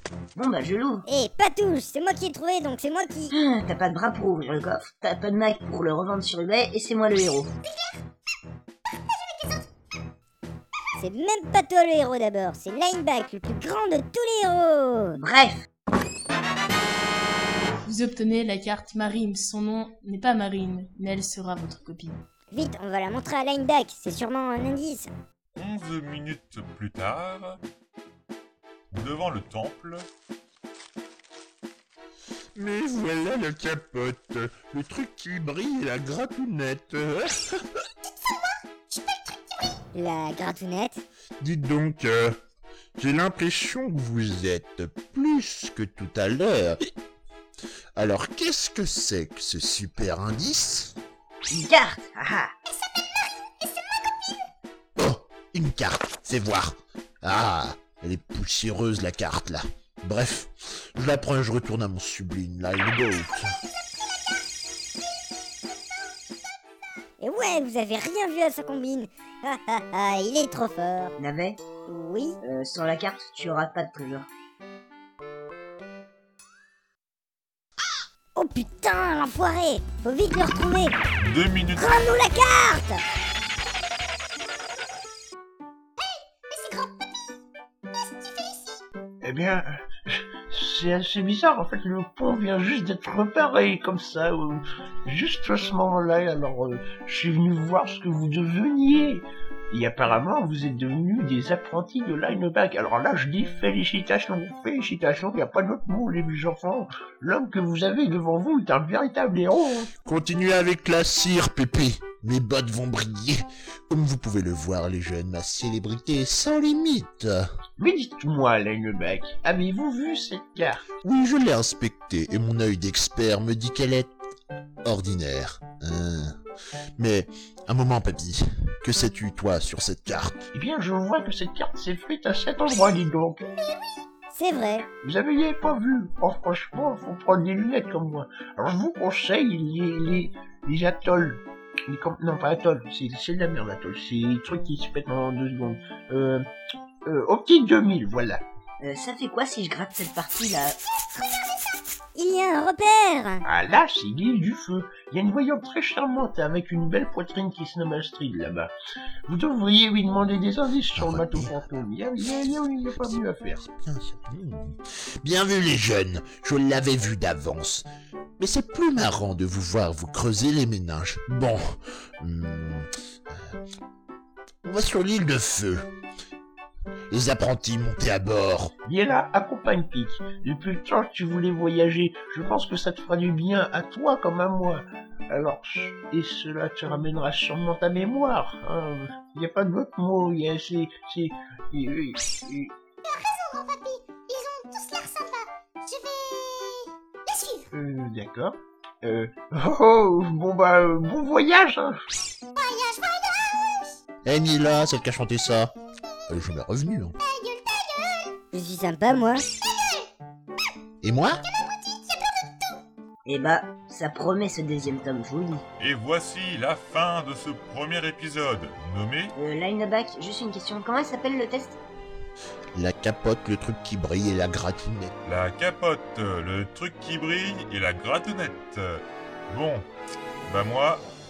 Bon bah je l'ouvre. Et pas touche, c'est moi qui ai trouvé, donc c'est moi qui... Ah, T'as pas de bras pour ouvrir le coffre, t'as pas de Mac pour le revendre sur eBay, et c'est moi le héros. C'est même pas toi le héros d'abord, c'est Lineback, le plus grand de tous les héros Bref Vous obtenez la carte Marine. Son nom n'est pas Marine, mais elle sera votre copine. Vite, on va la montrer à Lineback, c'est sûrement un indice. 11 minutes plus tard, devant le temple, Mais voilà la capote, le truc qui brille et la gratounette. La gratounette Dites donc, euh, j'ai l'impression que vous êtes plus que tout à l'heure. Alors qu'est-ce que c'est que ce super indice? Une carte Ah. Oh, une carte, fais voir. Ah, elle est poussiéreuse la carte là. Bref, je la prends et je retourne à mon sublime line boat. Et ouais, vous avez rien vu à sa combine. Ah ah ah, il est trop fort. Navet Oui. Euh, Sans la carte, tu auras pas de trésor. Faut vite le retrouver deux minutes, Rends-nous la carte Eh bien, c'est assez bizarre. En fait, le pont vient juste d'être réparé comme ça, juste à ce moment-là. Alors, euh, je suis venu voir ce que vous deveniez. Et apparemment, vous êtes devenus des apprentis de Lineback. Alors là, je dis félicitations, félicitations. Il n'y a pas d'autre mot, les enfants. L'homme que vous avez devant vous est un véritable héros. hein. Continuez avec la cire, Pépé. Mes bottes vont briller. Comme vous pouvez le voir, les jeunes, ma célébrité est sans limite. Mais dites-moi, Lineback, avez-vous vu cette carte? Oui, je l'ai inspectée et mon œil d'expert me dit qu'elle est ordinaire. Hein. Mais, un moment, papy. Que sais-tu, toi, sur cette carte? Eh bien, je vois que cette carte s'est faite à cet endroit, dis donc. C'est vrai. Vous aviez pas vu. Oh, franchement, faut prendre des lunettes comme moi. Alors, je vous conseille les, les, les atolls. Les com- non, pas atolls, c'est c'est de la merde, atolls. C'est des trucs qui se pètent en deux secondes. Euh, euh, Optique 2000, voilà. Euh, ça fait quoi si je gratte cette partie là Il y a un repère Ah là, c'est l'île du feu. Il y a une voyante très charmante avec une belle poitrine qui se nomme Astrid là-bas. Vous devriez lui demander des indices sur le bateau fantôme. Il y a, pas mieux à faire. Bien vu, les jeunes. Je l'avais vu d'avance. Mais c'est plus marrant de vous voir vous creuser les méninges. Bon. hum, euh, on va sur l'île de feu. Les apprentis montés à bord. Liela, accompagne Pic. Depuis le temps que tu voulais voyager, je pense que ça te fera du bien à toi comme à moi. Alors, et cela te ramènera sûrement ta mémoire. Il n'y a pas d'autre mot. Il y a, c'est, c'est, et- Raison, papy. Ils ont tous l'air sympas. Je vais les suivre. euh, d'accord. Euh, oh, oh, bon bah, euh, bon voyage. Hein. Voyage, voyage. Eh, Mila, celle qui a chanté ça. Elle est jamais revenue. Hein. Je suis sympa, moi. Et moi? Eh bah, ça promet ce deuxième tome, je vous le dis. et voici la fin de ce premier épisode, nommé Euh, Lineback, juste une question. Comment il s'appelle le test? La capote, le truc qui brille et la gratinette. La capote, le truc qui brille et la grattonnette. Bon, bah moi,